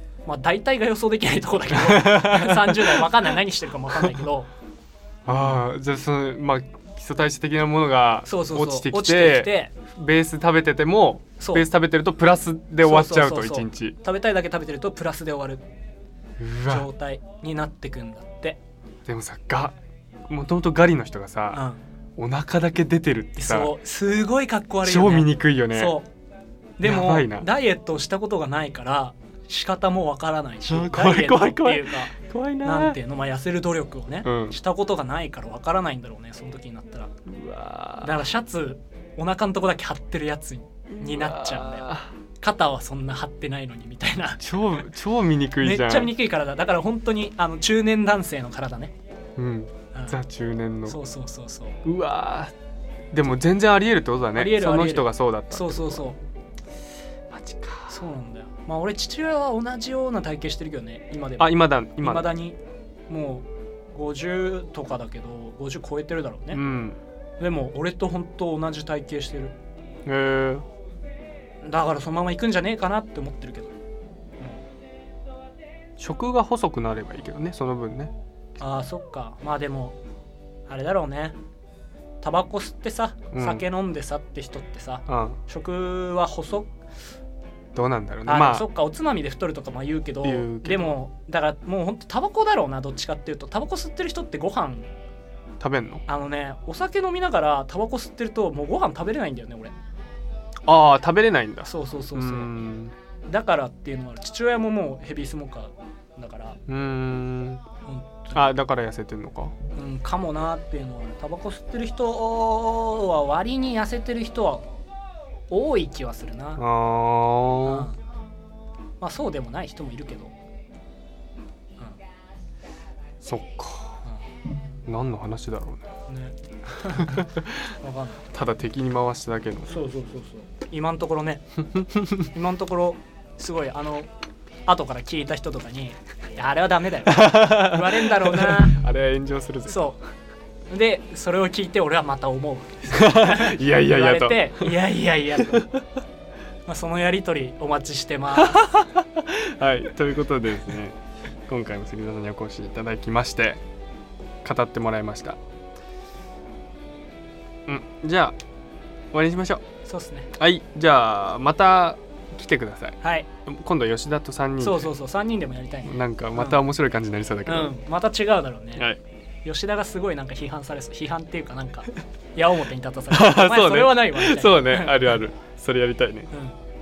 まあ大体が予想できないとこだ けど30代わかんない何してるかもわかんないけどああじゃあそのまあ基礎代謝的なものがそう落そうそうちてき落ちててきてベース食べててもそうベース食べてるとプラスで終わっちゃうそとそ一そそ日食べたいだけ食べてるとプラスで終わるうわ状態になってくんだってでもさがもともとガリの人がうさ、んお腹だけ出てるってさ、そうすごいかっこ悪いよね超見にくいよねそうでやもばいなダイエットをしたことがないから仕方もわからないしうんダイエット怖いって怖いいうか怖いななんていうのまあ痩せる努力をね、うんしたことがないからわからないんだろうねその時になったらだうわからシャツお腹のとこだけ張ってるやつになっちゃうんだよよ肩はそんな張ってないのにみたいな超超見にくめいっじゃんちゃ見にくい体だから本当にあの中年男性の体ね、うんうんザ中年のそうそうそうそううわーでも全然ありえるってことだありえねるそありえのる人がそうだったそうそうそうマジかそうなんだよまあ俺父親は同じような体型してるけどね今でもあ今だい今まだにもう50とかだけど50超えてるだろううね、んでも俺と本当同じ体型してるへえだからそのまま行くんじゃねえかなって思ってるけど食が細くなればいいけどねその分ねあーそっかまあでもあれだろうねタバコ吸ってさうん酒飲んでさって人ってさ、うん食は細くどうなんだろうねあ、まあそっかおつまみで太るとかまあ言うけど言うけどでもだからもうほんとタバコだろうなどっちかっていうとタバコ吸ってる人ってご飯食べんのあのねお酒飲みながらタバコ吸ってるともうご飯食べれないんだよね俺ああ食べれないんだそうそうそううーそうんだからっていうのは父親ももうヘビースモーカーだからうーんうんあだから痩せてんのかうん、かもなっていうのはタバコ吸ってる人は割に痩せてる人は多い気はするな、あうんーまあそうでもない人もいるけど、そっか何の話だろうねうんね わかんないただ敵に回しただけのそうそうそうそう今のところね今のところすごいあの後から聞いた人とかに「いやあれはダメ だよ」言われんだろうなあれは炎上するぜそうでそれを聞いて俺はまた思ういやいやいや言とわれて「いやいやいや」とまあそのやり取りお待ちして ますはいということでですね今回も杉田さんにお越しいただきまして語ってもらいましたうんじゃあ終わりにしましょそうっすねうはいじゃあまた来てくださいはい今度は吉田と3人でそうそうそう3人でもやりたいねなんかまた面白い感じになりそうだけうど、んまた違うだろうね、はい吉田がすごいなんか批判されそう批判っていうかなん か矢面に立たされてお前そうねそれはないわみたいなそうねあるあるそれやりたいね